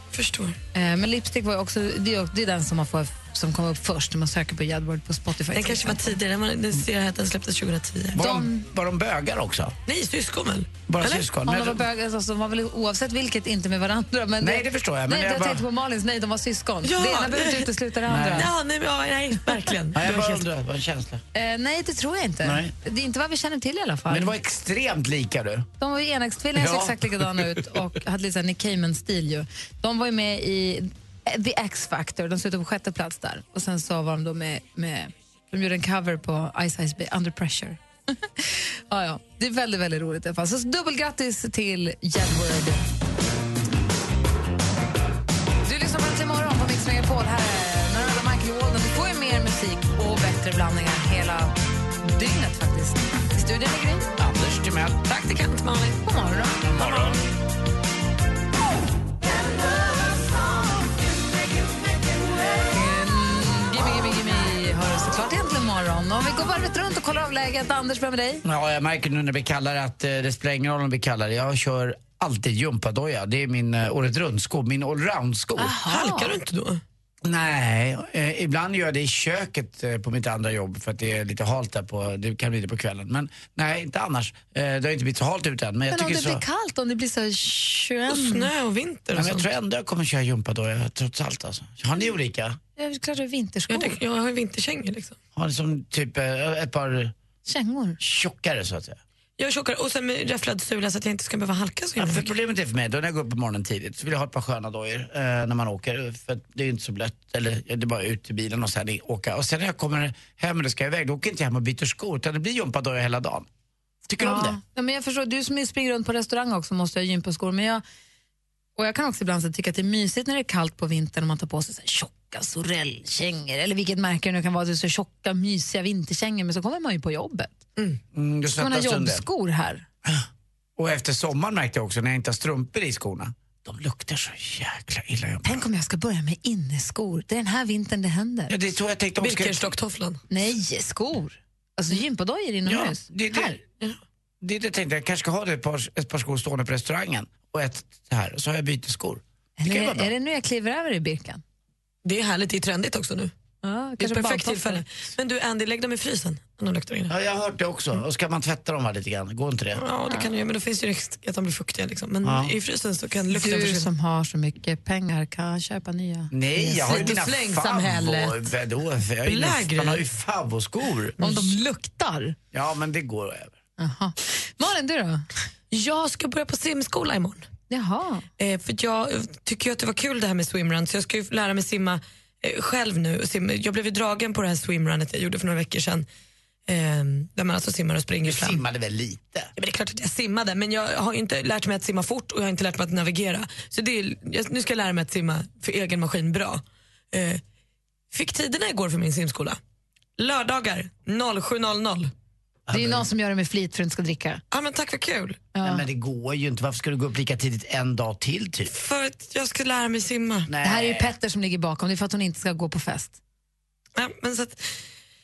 Förstår. Eh, Men Lipstick var ju också, det är, det är den som, man får, som kom upp först när man söker på Jedward på Spotify. Den kanske var tidigare. Den var- Den ser här att den släpptes 2010. Var, de... var de bögar också? Nej, syskon väl? Bara Eller? syskon? Om Nej, de var de... bögar, alltså, de var väl oavsett vilket inte med varandra. Men Nej, det förstår jag, men nej, jag jag bara- tänkte på Malins, nej de var syskon. Ja. Det ena behöver inte utesluta det andra. Ja, nej, men- ja, nej, verkligen. Ja, jag Du har bara helt- undrar, det var en känsla. Eh, nej, det tror jag inte. Nej. Det är inte vad vi känner till i alla fall. Men det var extremt lika du. De var ju enäggstvillingar, såg Ja. exakt likadana ut och hade lite sån Nick Cayman-stil ju. De var ju med i eh, The X-Factor, de slutade på sjätte plats där. Och sen så var de då med, med de gjorde en cover på Ice Ice Bay, Under Pressure. ja, ja. Det är väldigt, väldigt roligt i alla fall. Så dubbelgrattis till Jedward. Du lyssnar på Äntligen morgon på Mix Megapol. Här är Narada Michael Walden. Du får ju mer musik och bättre blandningar hela dygnet faktiskt. I studion är Gry. Anders Timell. Praktikant Malin. God morgon. Morgon. Gimme, gimme, gimme. Hör såklart äntligen morgon. Om vi går varvet runt och kollar av läget. Anders, börja med dig. Ja, jag märker nu när vi kallar att eh, det spelar ingen roll om vi kallar det. Jag kör alltid gympadoja. Det är min eh, året runt-sko, min allround-sko. Halkar du inte då? Nej, eh, ibland gör jag det i köket eh, på mitt andra jobb för att det är lite halt där på, det kan bli det på kvällen. Men nej, inte annars. Eh, det har inte blivit så halt ute än. Men jag Men om tycker det så... blir kallt, om det blir så här 21... Och snö och Nej, vinter och men jag sånt. tror ändå jag kommer köra jumpa då, jag, trots allt alltså. Har ni olika? Det är klart det är Jag, vinterskor. tänker- jag har ju vinterkängor liksom. Har ni som typ eh, ett par Kängor. tjockare så att säga? Jag är tjockare och sen med räfflad sula så att jag inte ska behöva halka så Ja, jävla för mycket. problemet är för mig, då när jag går upp på morgonen tidigt så vill jag ha ett par sköna dojor eh, när man åker. För att det är ju inte så blött. Eller ja, det är bara ut till bilen och sen i- åka. Och sen när jag kommer hem eller ska iväg, då åker jag inte hem och byter skor. Utan det blir gympadojor hela dagen. Tycker du om det? Ja, men jag förstår, du som ju springer runt på restaurang också måste ha gympaskor. Men jag, och jag kan också ibland så tycka att det är mysigt när det är kallt på vintern och man tar på sig så här tjocka sorellkängor eller vilket märke det nu kan vara, det är så tjocka mysiga vinterkängor men så kommer man ju på jobbet. Mm, du Så man har svettas under. jobbskor här. Och efter sommaren märkte jag också när jag inte har strumpor i skorna. De luktar så jäkla illa. Jag bara, Tänk om jag ska börja med inneskor, det är den här vintern det händer. Ja, det tror jag tänkte också. Birkenstocktofflan. Nej, skor! Alltså gympadajer Ja, inomhus. det, är det, Här. det, är det jag tänkte jag. kanske ska ha det ett, par, ett par skor stående på restaurangen och ett här. Så har jag bytesskor. Det kan ju vara Eller bra. är det nu jag kliver över i Birkan? Det är härligt, det är trendigt också nu. Ja, Det är ett kanske perfekt badtofflor. tillfälle. Men du Andy, lägg dem i frysen. om De luktar illa. Ja, jag har hört det också. Och ska man tvätta dem här lite grann? Går inte det? Ja, det kan du göra, men då finns det ju risk att de blir fuktiga. Liksom. Men Ja. i frysen så kan lukten Du försvinna. som har så mycket pengar kan köpa nya. Nej, jag har ju Slit och mina släng-samhället. favvo... Vadå? för jag är ju- Blä grej. Man har ju favvoskor. Om de Mm. luktar. Ja, men det går över. Aha. Malin, du då? Jag ska börja på simskola imorgon. Jaha. Eh, för jag eh, tycker ju att det var kul det här med swimrun så jag ska ju lära mig simma eh, själv nu. Och simma. Jag blev ju dragen på det här swimrunet jag gjorde för några veckor sedan. Eh, där man alltså simmar och springer Du fram. simmade väl lite? Ja, Men det är klart att jag simmade, men jag har ju inte lärt mig att simma fort och jag har inte lärt mig att navigera. Så det är, jag, nu ska jag lära mig att simma för egen maskin bra. Eh, fick tiderna igår för min simskola. Lördagar 07.00. Det är ju någon som gör det med flit för att inte ska dricka. Ja, men tack, vad kul. Nej, men det går ju inte. Varför ska du gå upp lika tidigt en dag till typ? För att jag ska lära mig simma. Nej. Det här är ju Petter som ligger bakom, det är för att hon inte ska gå på fest. Ja, men så att,